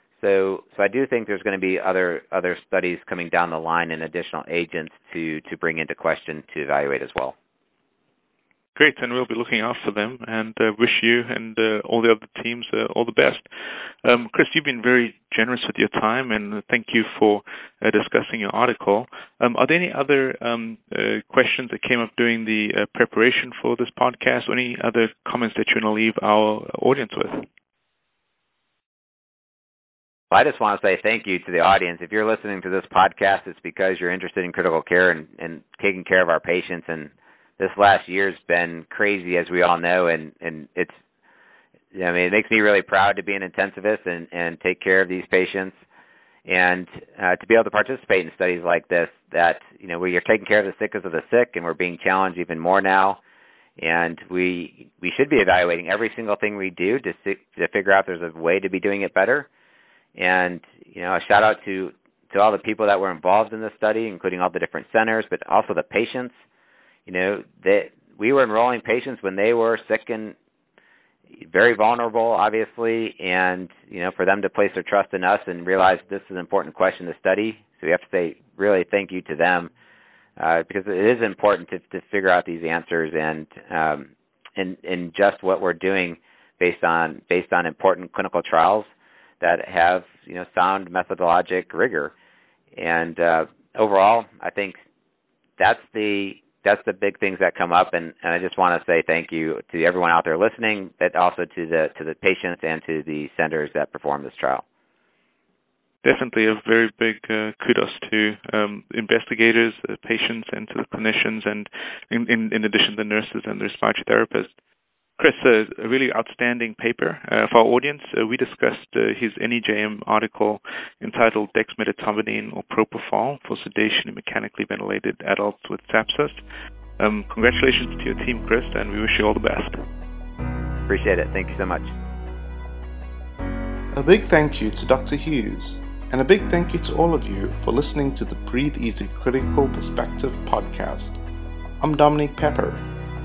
So, so I do think there's going to be other other studies coming down the line and additional agents to to bring into question to evaluate as well. Great, and we'll be looking after them and uh, wish you and uh, all the other teams uh, all the best. Um, Chris, you've been very generous with your time, and thank you for uh, discussing your article. Um, are there any other um, uh, questions that came up during the uh, preparation for this podcast, or any other comments that you want to leave our audience with? Well, I just want to say thank you to the audience. If you're listening to this podcast, it's because you're interested in critical care and, and taking care of our patients. And this last year's been crazy, as we all know, and and it's. I mean, it makes me really proud to be an intensivist and and take care of these patients, and uh, to be able to participate in studies like this. That you know, where you're taking care of the sickest of the sick, and we're being challenged even more now. And we we should be evaluating every single thing we do to to figure out there's a way to be doing it better and you know, a shout out to to all the people that were involved in the study, including all the different centers, but also the patients. You know, that we were enrolling patients when they were sick and very vulnerable, obviously, and you know, for them to place their trust in us and realize this is an important question to study. So we have to say really thank you to them uh, because it is important to to figure out these answers and um, and and just what we're doing based on based on important clinical trials that have you know sound methodologic rigor. And uh, overall, I think that's the that's the big things that come up, and, and I just want to say thank you to everyone out there listening, but also to the to the patients and to the centers that perform this trial. Definitely a very big uh, kudos to um, investigators, uh, patients, and to the clinicians, and in, in, in addition, the nurses and the respiratory therapists. Chris, a really outstanding paper uh, for our audience. Uh, we discussed uh, his NEJM article entitled Dexmedetomidine or Propofol for sedation in mechanically ventilated adults with sepsis. Um, congratulations to your team, Chris, and we wish you all the best. Appreciate it. Thank you so much. A big thank you to Dr. Hughes, and a big thank you to all of you for listening to the Breathe Easy Critical Perspective podcast. I'm Dominique Pepper